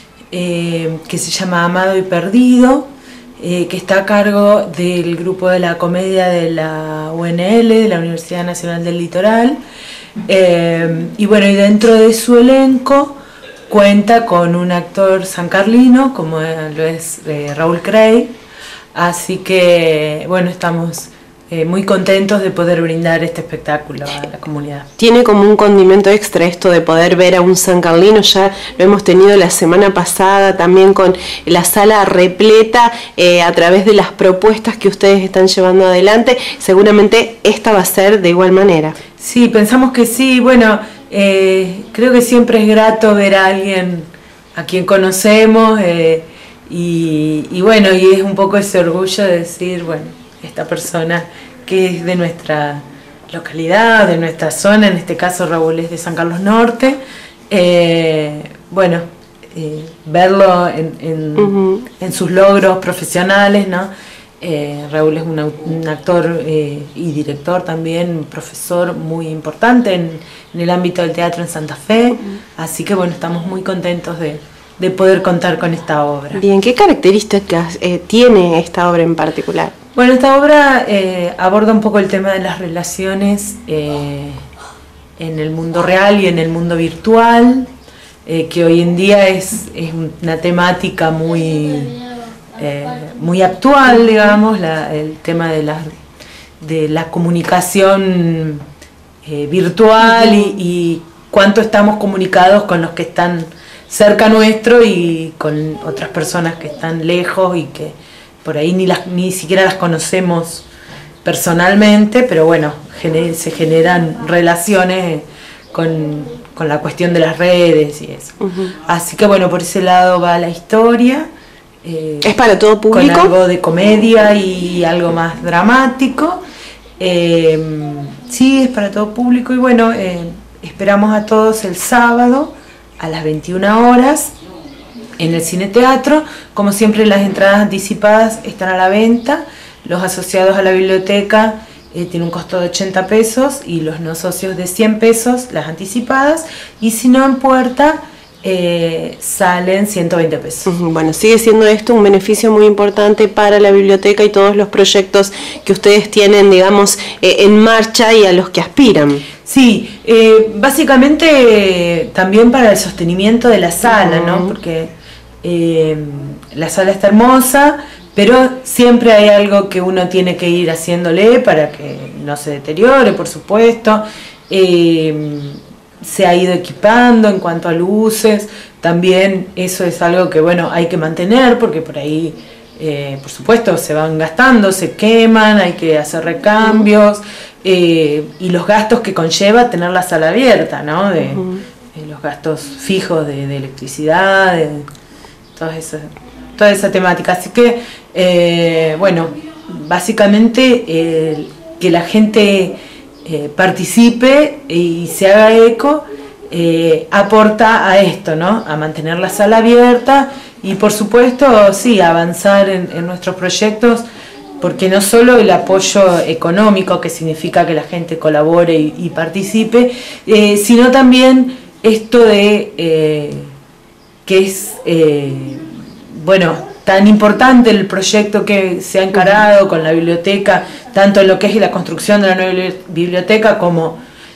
eh, que se llama Amado y Perdido, eh, que está a cargo del grupo de la comedia de la UNL, de la Universidad Nacional del Litoral. y bueno, y dentro de su elenco cuenta con un actor sancarlino, como lo es Raúl Cray. Así que, bueno, estamos eh, muy contentos de poder brindar este espectáculo a la comunidad. Tiene como un condimento extra esto de poder ver a un San Carlino, ya lo hemos tenido la semana pasada también con la sala repleta eh, a través de las propuestas que ustedes están llevando adelante, seguramente esta va a ser de igual manera. Sí, pensamos que sí, bueno, eh, creo que siempre es grato ver a alguien a quien conocemos y, y bueno, y es un poco ese orgullo de decir, bueno, esta persona que es de nuestra localidad, de nuestra zona, en este caso Raúl es de San Carlos Norte. Eh, bueno, eh, verlo en, sus logros profesionales, ¿no? Eh, Raúl es un, actor y director también, profesor muy importante en, el ámbito del teatro en Santa Fe, así que bueno, estamos muy contentos de, de, poder contar con esta obra. Bien, ¿qué características tiene esta obra en particular? Bueno, esta obra eh, aborda un poco el tema de las relaciones eh, en el mundo real y en el mundo virtual, eh, que hoy en día es, una temática muy, muy actual, digamos, el tema de la, de la comunicación virtual y, y cuánto estamos comunicados con los que están cerca nuestro y con otras personas que están lejos y que por ahí ni, las, ni siquiera las conocemos personalmente, pero bueno, se generan relaciones con, la cuestión de las redes y eso. Así que bueno, por ese lado va la historia. Eh, ¿Es para todo público? Con algo de comedia y algo más dramático. Eh, sí, es para todo público y bueno, eh, esperamos a todos el sábado a las 21 horas en el cine teatro. Como siempre las entradas anticipadas están a la venta, los asociados a la biblioteca eh, tienen un costo de 80 pesos y los no socios de 100 pesos, las anticipadas, y si no en puerta eh, salen 120 pesos. Bueno, sigue siendo esto un beneficio muy importante para la biblioteca y todos los proyectos que ustedes tienen, digamos, eh, en marcha y a los que aspiran. Sí, básicamente también para el sostenimiento de la sala, ¿no? Porque eh, la sala está hermosa, pero siempre hay algo que uno tiene que ir haciéndole para que no se deteriore, por supuesto. Eh, se ha ido equipando en cuanto a luces, también eso es algo que bueno hay que mantener porque por ahí eh, por supuesto se van gastando, se queman, hay que hacer recambios y los gastos que conlleva tener la sala abierta, ¿no? De, los gastos fijos de, electricidad, toda esa, toda esa temática. Así que, eh, bueno, básicamente que la gente eh, participe y se haga eco eh, aporta a esto, ¿no? A mantener la sala abierta y por supuesto, sí, avanzar en, nuestros proyectos porque no solo el apoyo económico, que significa que la gente colabore y, participe, sino también esto de que es, eh, bueno, tan importante el proyecto que se ha encarado con la biblioteca, tanto en lo que es la construcción de la nueva biblioteca como